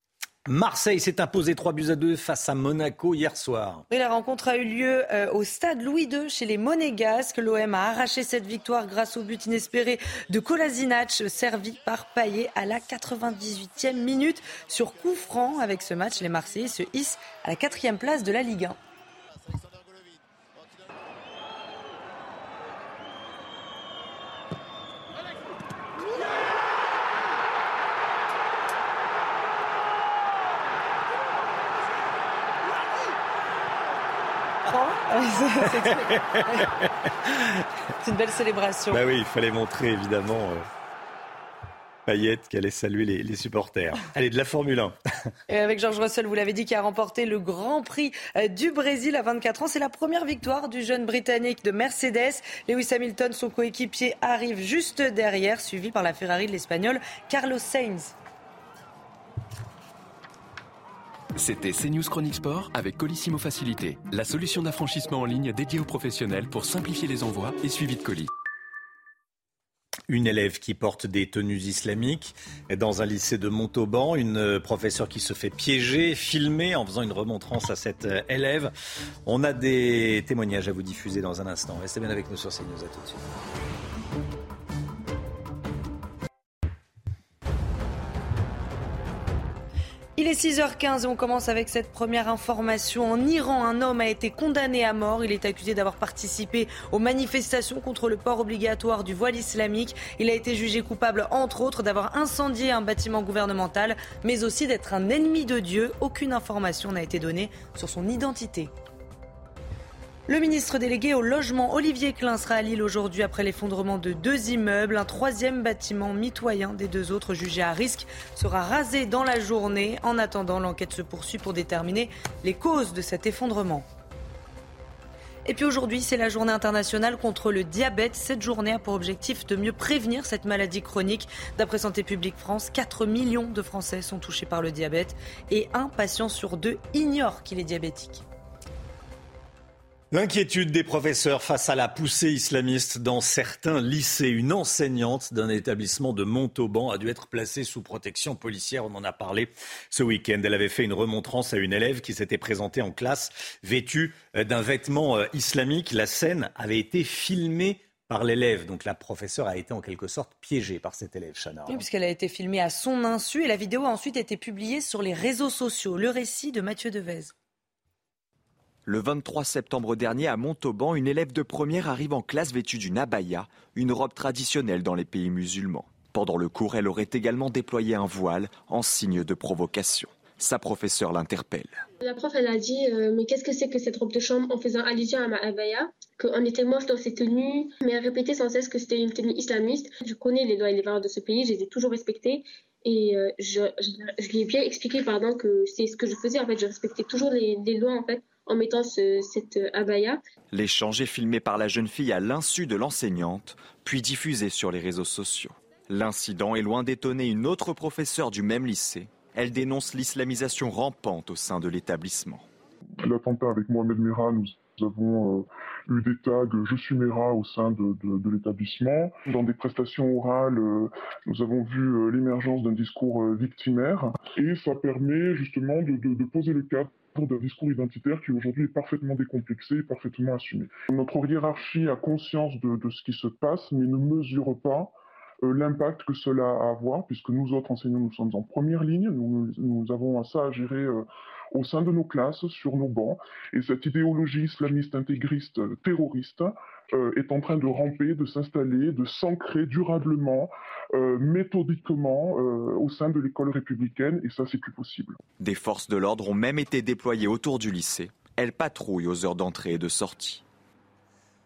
Marseille s'est imposé 3 buts à 2 face à Monaco hier soir. la rencontre a eu lieu euh, au stade Louis II chez les Monégasques. L'OM a arraché cette victoire grâce au but inespéré de Kolasinac, servi par Payet à la 98e minute sur coup franc. Avec ce match, les Marseillais se hissent à la quatrième place de la Ligue 1. C'est une belle célébration. Bah oui, il fallait montrer évidemment euh, Payette qui allait saluer les, supporters. Allez, de la Formule 1. Et avec George Russell, vous l'avez dit, qui a remporté le Grand Prix euh, du Brésil à 24 ans. C'est la première victoire du jeune Britannique de Mercedes. Lewis Hamilton, son coéquipier, arrive juste derrière, suivi par la Ferrari de l'Espagnol Carlos Sainz. C'était CNews Chronique Sport avec Colissimo Facilité, la solution d'affranchissement en ligne dédiée aux professionnels pour simplifier les envois et suivi de colis. Une élève qui porte des tenues islamiques dans un lycée de Montauban, une professeure qui se fait piéger, filmer en faisant une remontrance à cette élève. On a des témoignages à vous diffuser dans un instant. Restez bien avec nous sur CNews. À tout de suite. Il est 6h15 et on commence avec cette première information. En Iran, un homme a été condamné à mort. Il est accusé d'avoir participé aux manifestations contre le port obligatoire du voile islamique. Il a été jugé coupable, entre autres, d'avoir incendié un bâtiment gouvernemental, mais aussi d'être un ennemi de Dieu. Aucune information n'a été donnée sur son identité. Le ministre délégué au logement, Olivier Klein, sera à Lille aujourd'hui après l'effondrement de deux immeubles. Un troisième bâtiment mitoyen des deux autres jugés à risque sera rasé dans la journée. En attendant, l'enquête se poursuit pour déterminer les causes de cet effondrement. Et puis aujourd'hui, c'est la journée internationale contre le diabète. Cette journée a pour objectif de mieux prévenir cette maladie chronique. D'après Santé publique France, 4 millions de Français sont touchés par le diabète et un patient sur deux ignore qu'il est diabétique. L'inquiétude des professeurs face à la poussée islamiste dans certains lycées. Une enseignante d'un établissement de Montauban a dû être placée sous protection policière. On en a parlé ce week-end. Elle avait fait une remontrance à une élève qui s'était présentée en classe vêtue euh, d'un vêtement euh, islamique. La scène avait été filmée par l'élève. Donc la professeure a été en quelque sorte piégée par cet élève, Chana. Oui, puisqu'elle a été filmée à son insu et la vidéo a ensuite été publiée sur les réseaux sociaux. Le récit de Mathieu Devez. Le 23 septembre dernier, à Montauban, une élève de première arrive en classe vêtue d'une abaya, une robe traditionnelle dans les pays musulmans. Pendant le cours, elle aurait également déployé un voile en signe de provocation. Sa professeure l'interpelle. La prof, elle a dit euh, Mais qu'est-ce que c'est que cette robe de chambre en faisant allusion à ma abaya Qu'on était moche dans ces tenues, mais elle répétait sans cesse que c'était une tenue islamiste. Je connais les lois et les valeurs de ce pays, je les ai toujours respectées. Et euh, je, lui ai bien expliqué pardon, que c'est ce que je faisais. En fait, je respectais toujours les, les lois en fait, en mettant cette abaya. L'échange est filmé par la jeune fille à l'insu de l'enseignante, puis diffusé sur les réseaux sociaux. L'incident est loin d'étonner une autre professeure du même lycée. Elle dénonce l'islamisation rampante au sein de l'établissement. L'attentat avec Mohamed Merah, nous avons euh, eu des tags Je suis Merah au sein de, l'établissement. Dans des prestations orales, euh, nous avons vu euh, l'émergence d'un discours victimaire et ça permet justement de, poser le cadre d'un discours identitaire qui aujourd'hui est parfaitement décomplexé et parfaitement assumé. Notre hiérarchie a conscience de, ce qui se passe, mais ne mesure pas l'impact que cela a à avoir, puisque nous autres enseignants, nous sommes en première ligne, nous, nous avons ça à gérer au sein de nos classes, sur nos bancs. Et cette idéologie islamiste intégriste terroriste euh, est en train de ramper, de s'installer, de s'ancrer durablement, euh, méthodiquement euh, au sein de l'école républicaine. Et ça, c'est plus possible. Des forces de l'ordre ont même été déployées autour du lycée. Elles patrouillent aux heures d'entrée et de sortie.